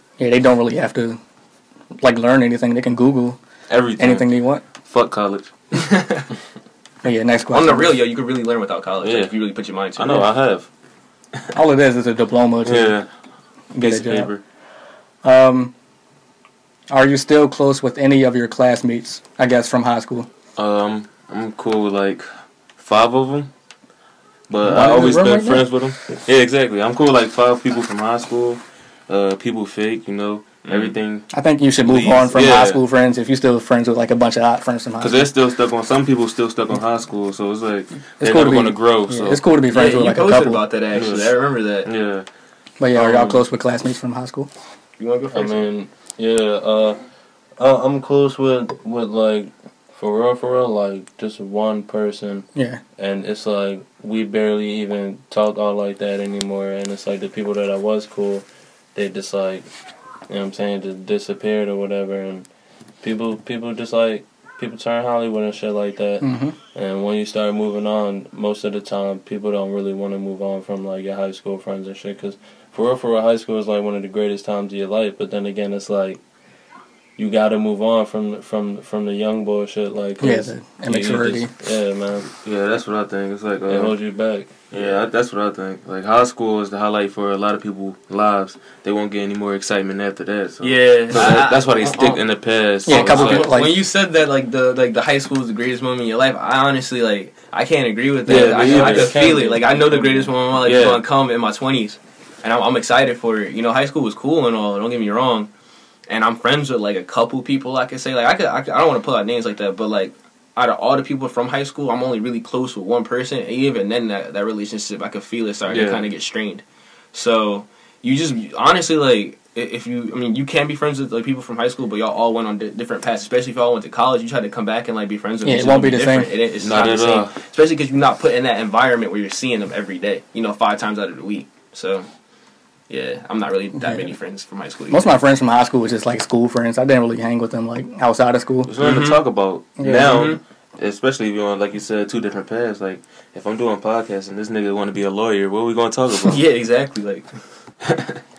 yeah, they don't really have to like learn anything. They can Google Mm-hmm. everything. anything they want. Fuck college. But yeah, next On question. the real, yo, you could really learn without college like, Yeah. if you really put your mind to I it. know. I have. all it is is a diploma to Yeah. get Piece a of job. paper. Um, are you still close with any of your classmates? I guess from high school. Um, I'm cool with like five of them, but One I in the always room been right now? friends with 'em. with them. Yeah, exactly. I'm cool with like five people from high school. Uh, people fake, you know, Mm-hmm. everything. I think you should move Please, on from yeah. high school friends if you're still friends with like a bunch of hot friends from high Cause school. they're still stuck on. Some people still stuck on high school, so it's like they're cool never to be- going to grow. Yeah, So it's cool to be Yeah, friends you with like a posted couple. about that actually. I remember that. yeah, But yeah, are y'all Um, close with classmates from high school? You want to go I first? mean, yeah, uh, I, I'm close with with like for real, for real, like just one person, Yeah. and it's like we barely even talk all like that anymore. And it's like the people that I was cool, they just like, you know, what I'm saying, just disappeared or whatever. And people, people just like people turn Hollywood and shit like that. hmm And when you start moving on, most of the time, people don't really want to move on from like your high school friends and shit. Because for real, for real, high school is like one of the greatest times of your life. But then again, it's like you got to move on from from from the young boy shit. Like 'cause Yeah, the you- you immaturity. just- Yeah, man, yeah. That's what I think. It's like it uh, holds you back. yeah, I- that's what I think. Like high school is the highlight for a lot of people's lives. They won't get any more excitement after that. So. yeah, So that, that's why they I- stick in the past. Uh-huh. Yeah, so a couple it's people like- when you said that like the like the high school is the greatest moment in your life, I honestly like I can't agree with that. Yeah, I, yeah, I yeah. can feel it. Like I know the greatest moment of my life is Yeah. gonna come in my twenties, and I'm, I'm excited for it. You know, high school was cool and all. Don't get me wrong, and I'm friends with like a couple people. I could say like I could I, could- I don't want to pull out names like that, but like out of all the people from high school, I'm only really close with one person, and even then that that relationship I could feel it starting to Yeah. kind of get strained. So you just honestly like i- if you I mean you can be friends with like people from high school, but y'all all went on di- different paths. Especially if y'all went to college, you try to come back and like be friends with. Yeah, it won't them, it's gonna be the different. same. It- it's Not not, at the all. same, especially because you're not put in that environment where you're seeing them every day. You know, five times out of the week. So yeah, I'm not really that Yeah. many friends from high school. Most of either. my friends from high school was just like school friends. I didn't really hang with them like outside of school. There's nothing Mhm. to talk about Mm-hmm. Yeah. Mm-hmm. now, Mhm. especially if you're on, like you said, two different paths. Like, if I'm doing podcasts and this nigga want to be a lawyer, what are we going to talk about? yeah, exactly. Like